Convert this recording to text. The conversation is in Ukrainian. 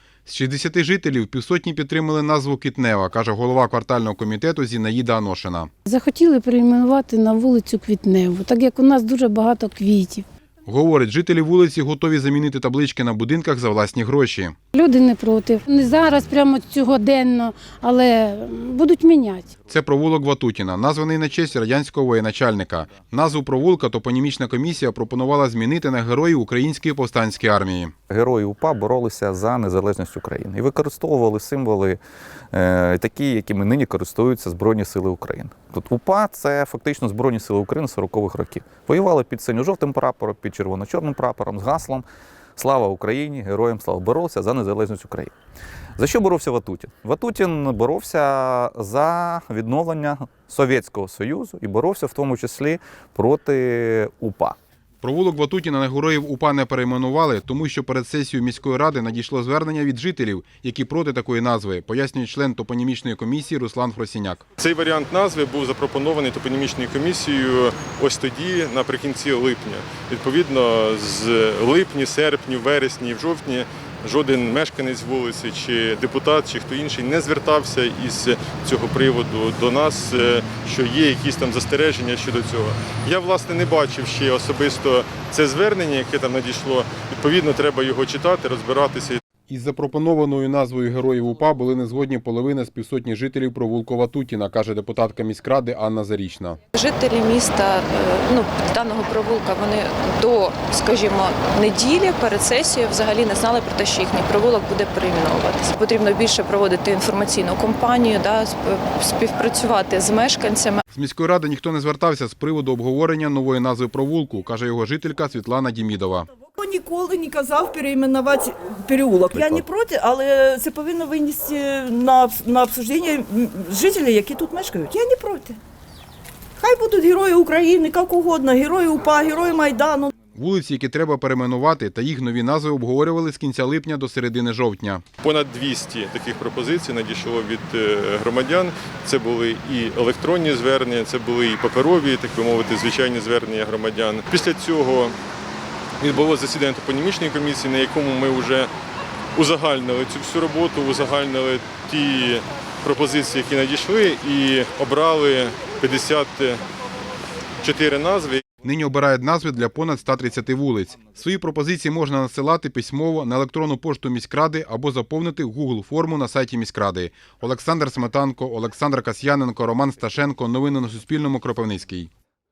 З 60 жителів півсотні підтримали назву Квітнева, каже голова квартального комітету Зінаїда Аношина. Захотіли перейменувати на вулицю Квітневу, так як у нас дуже багато квітів. Говорить, жителі вулиці готові замінити таблички на будинках за власні гроші. Люди не проти. Не зараз, прямо цьогоденно, але будуть міняти. Це провулок Ватутіна, названий на честь радянського воєначальника. Назву провулка топонімічна комісія пропонувала змінити на героїв Української повстанської армії. Герої УПА боролися за незалежність України і використовували символи е, такі, якими нині користуються Збройні Сили України. Тут УПА це фактично Збройні Сили України 40-х років. Воювали під синьо-жовтим прапором, під червоно-чорним прапором з гаслом Слава Україні! Героям слава! Боролися за незалежність України. За що боровся Ватутін? Ватутін боровся за відновлення Совєтського Союзу і боровся в тому числі проти УПА. Провулок Ватутіна на Гуроїв УПА не перейменували, тому що перед сесією міської ради надійшло звернення від жителів, які проти такої назви, пояснює член топонімічної комісії Руслан Фросіняк. Цей варіант назви був запропонований топонімічною комісією ось тоді, наприкінці липня. Відповідно, з липні, серпні, вересні, в жовтні жоден мешканець вулиці, чи депутат, чи хто інший не звертався із цього приводу до нас, е, що є якісь там застереження щодо цього. Я власне не бачив ще особисто це звернення, яке там надійшло. Відповідно, треба його читати, розбиратися. Із запропонованою назвою героїв УПА були незгодні половина з півсотні жителів провулку Ватутіна, каже депутатка міськради Анна Зарічна. Жителі міста е, ну, даного провулка вони до, скажімо, неділі перед сесією взагалі не знали про те, що їхній провулок буде перейменовуватися. Потрібно більше проводити інформаційну кампанію, да, співпрацювати з мешканцями. З міської ради ніхто не звертався з приводу обговорення нової назви провулку, каже його жителька Світлана Дімідова. Ніколи не казав перейменувати переулок. Я не проти, але це повинно винести на, на обсуждення жителі, які тут мешкають. Я не проти. Хай будуть герої України, як угодно, герої УПА, герої Майдану. Вулиці, які треба перейменувати, та їх нові назви обговорювали з кінця липня до середини жовтня. Понад 200 таких пропозицій надійшло від е, громадян. Це були і електронні звернення, це були і паперові, так би мовити, звичайні звернення громадян. Після цього відбулося засідання топонімічної комісії, на якому ми вже узагальнили цю всю роботу, узагальнили ті пропозиції, які надійшли, і обрали 54 назви. Нині обирають назви для понад 130 вулиць. Свої пропозиції можна надсилати письмово на електронну пошту міськради або заповнити Google форму на сайті міськради. Олександр Сметанко, Олександр Касьяненко, Роман Сташенко. Новини на Суспільному. Кропивницький.